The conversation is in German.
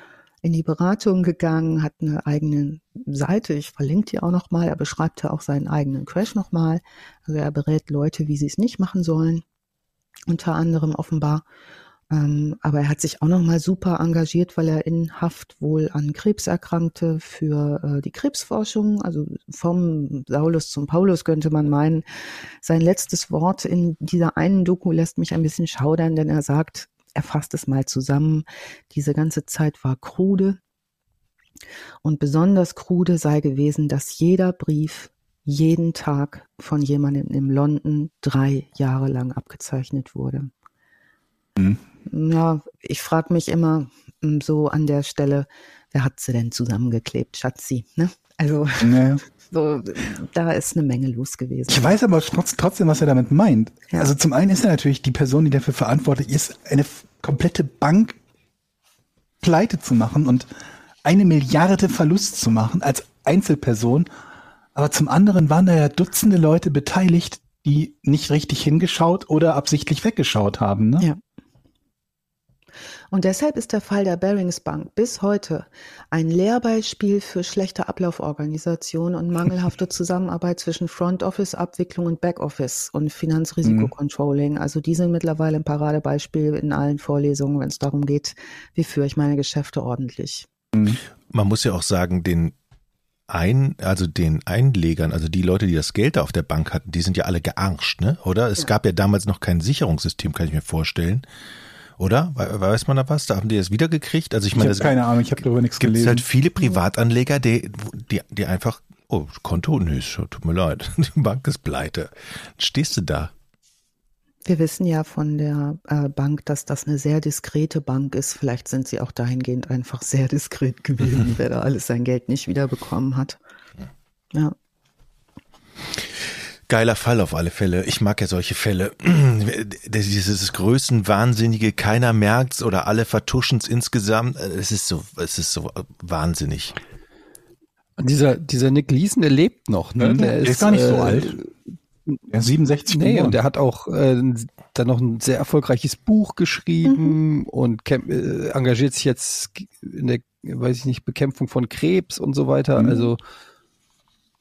in die Beratung gegangen, hat eine eigene Seite, ich verlinke die auch nochmal, er beschreibt ja auch seinen eigenen Crash nochmal. Also er berät Leute, wie sie es nicht machen sollen, unter anderem offenbar. Ähm, aber er hat sich auch nochmal super engagiert, weil er in Haft wohl an Krebs erkrankte für äh, die Krebsforschung. Also vom Saulus zum Paulus könnte man meinen. Sein letztes Wort in dieser einen Doku lässt mich ein bisschen schaudern, denn er sagt, er fasst es mal zusammen. Diese ganze Zeit war krude. Und besonders krude sei gewesen, dass jeder Brief jeden Tag von jemandem in London drei Jahre lang abgezeichnet wurde. Mhm. Ja, ich frage mich immer hm, so an der Stelle, wer hat sie denn zusammengeklebt, Schatzi? Ne? Also nee. so, da ist eine Menge los gewesen. Ich weiß aber trotzdem, was er damit meint. Ja. Also zum einen ist er natürlich die Person, die dafür verantwortlich ist, eine komplette Bank pleite zu machen und eine Milliarde Verlust zu machen als Einzelperson. Aber zum anderen waren da ja Dutzende Leute beteiligt, die nicht richtig hingeschaut oder absichtlich weggeschaut haben. Ne? Ja. Und deshalb ist der Fall der Barings Bank bis heute ein Lehrbeispiel für schlechte Ablauforganisation und mangelhafte Zusammenarbeit zwischen Front Office Abwicklung und Back Office und Finanzrisikocontrolling. Also die sind mittlerweile ein Paradebeispiel in allen Vorlesungen, wenn es darum geht, wie führe ich meine Geschäfte ordentlich. Mhm. Man muss ja auch sagen, den ein, also den Einlegern, also die Leute, die das Geld da auf der Bank hatten, die sind ja alle gearscht, ne? Oder? Es ja. gab ja damals noch kein Sicherungssystem, kann ich mir vorstellen oder? Weiß man da was? Da haben die das wiedergekriegt? Also ich, ich meine, keine Ahnung, ich habe darüber nichts gelesen. Es halt viele Privatanleger, die, die, die einfach, oh, Konto, nö, tut mir leid, die Bank ist pleite. Stehst du da? Wir wissen ja von der äh, Bank, dass das eine sehr diskrete Bank ist. Vielleicht sind sie auch dahingehend einfach sehr diskret gewesen, wer da alles sein Geld nicht wiederbekommen hat. Ja. Geiler Fall auf alle Fälle. Ich mag ja solche Fälle. Dieses Größenwahnsinnige, keiner merkt's oder alle vertuschen's insgesamt. Es ist so, es ist so wahnsinnig. dieser, dieser Nick Leeson, der lebt noch, ne? Mhm. Der, der ist, ist, gar nicht äh, so alt. Er ist 67 Nee, und der hat auch äh, dann noch ein sehr erfolgreiches Buch geschrieben mhm. und äh, engagiert sich jetzt in der, weiß ich nicht, Bekämpfung von Krebs und so weiter. Mhm. Also